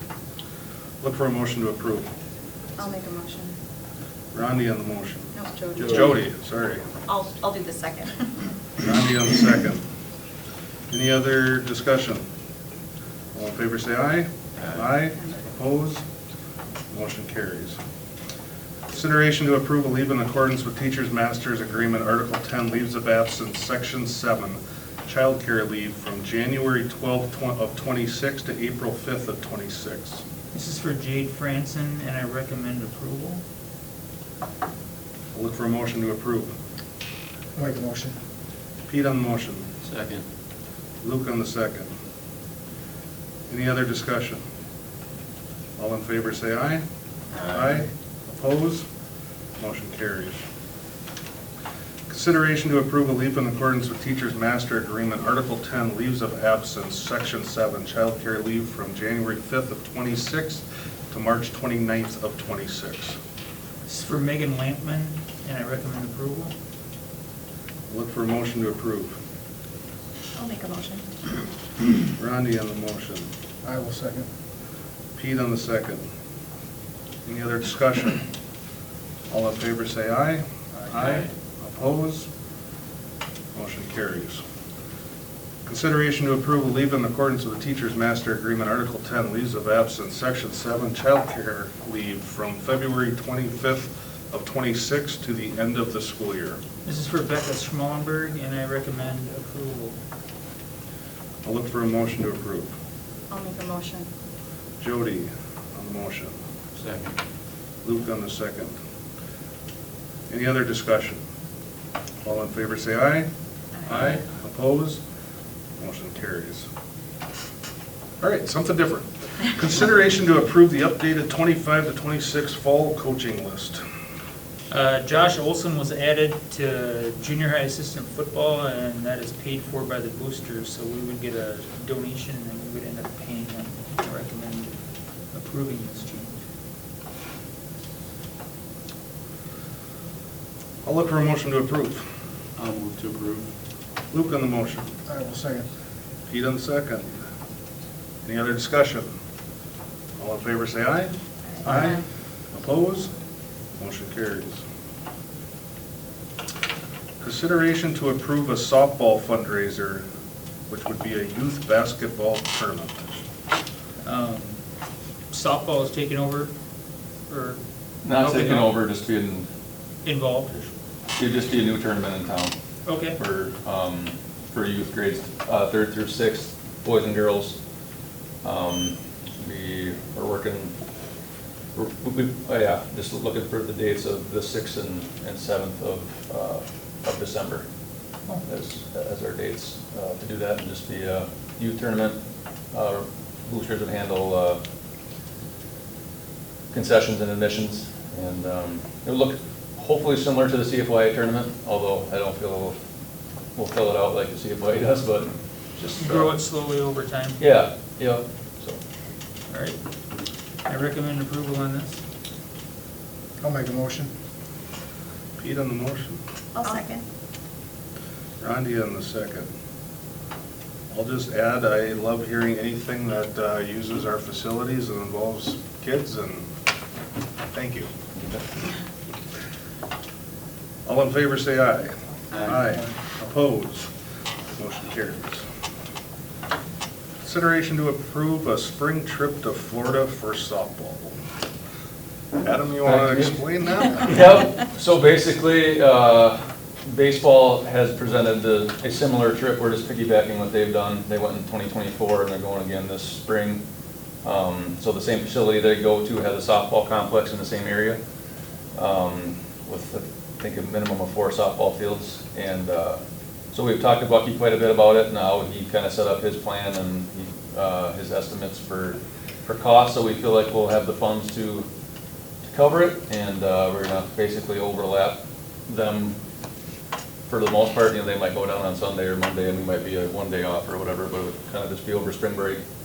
Look for a motion to approve. I'll make a motion. Rondi on the motion. No, Jody. Jody, sorry. I'll, I'll do the second. Rondi on the second. Any other discussion? All in favor, say aye. Aye. Opposed? Motion carries. Consideration to approve a leave in accordance with Teachers Masters Agreement, Article 10, Leaves of Absence, Section 7, Childcare Leave from January 12th twen- of 26 to April 5th of 26. This is for Jade Franson, and I recommend approval. I'll Look for a motion to approve. I'll make a motion. Pete on the motion. Second. Luke on the second. Any other discussion? All in favor, say aye. Aye. Opposed? Motion carries. Consideration to approve a leave in accordance with Teacher's Master Agreement, Article 10, Leaves of Absence, Section 7, Childcare Leave from January 5th of 26 to March 29th of 26. This is for Megan Lampman, and I recommend approval. Look for a motion to approve. I'll make a motion. Rondi on the motion. I will second. Pete on the second. Any other discussion? All in favor, say aye. Aye. Opposed? Motion carries. Consideration to approve a leave in accordance with the Teacher's Master Agreement, Article 10, Leaves of Absence, Section 7, Childcare Leave from February 25th of 26 to the end of the school year. This is for Becca Schmallenberg, and I recommend approval. I'll look for a motion to approve. I'll make a motion. Jody on the motion. Second. Luke on the second. Any other discussion? All in favor, say aye. Aye. Opposed? Motion carries. All right, something different. Consideration to approve the updated 25 to 26 fall coaching list. Uh, Josh Olson was added to junior high assistant football, and that is paid for by the boosters, so we would get a donation, and we would end up paying them. I recommend approving this change. I'll look for a motion to approve. I'll move to approve. Luke on the motion. I will second. Pete on the second. Any other discussion? All in favor, say aye. Aye. Opposed? Motion carries. Consideration to approve a softball fundraiser, which would be a youth basketball tournament. Um, Softball is taken over, or? Not taking over, just being, Involved, it'd just be a new tournament in town okay. for, um, for youth grades, uh, third through sixth, boys and girls. Um, we are working, we're, we, oh yeah, just looking for the dates of the sixth and, and seventh of, uh, of December as, as our dates, uh, to do that and just the, uh, youth tournament. Uh, boosters would handle, uh, concessions and admissions, and um, it'll look hopefully similar to the CFYA tournament, although I don't feel we'll fill it out like the CFYA does, but just. uh, Grow it slowly over time. Yeah, yeah, so, All right. I recommend approval on this. I'll make a motion. Pete on the motion, I'll second. Rondi on the second. I'll just add, I love hearing anything that uh, uses our facilities and involves kids, and thank you. All in favor, say aye. Aye. Opposed? Motion carries. Consideration to approve a spring trip to Florida for softball. Adam, you want to Thank you. explain that? Yep, so basically, uh, baseball has presented the- a similar trip, we're just piggybacking what they've done. They went in 2024 and they're going again this spring. Um, So the same facility they go to has a softball complex in the same area um, with, I think, a minimum of four softball fields. And uh, so we've talked to Bucky quite a bit about it, now he kind of set up his plan and he, uh, his estimates for, for costs. So we feel like we'll have the funds to to cover it, and uh, we're gonna basically overlap them for the most part, you know, they might go down on Sunday or Monday, and we might be a one day off or whatever, but it would kind of just be over spring break.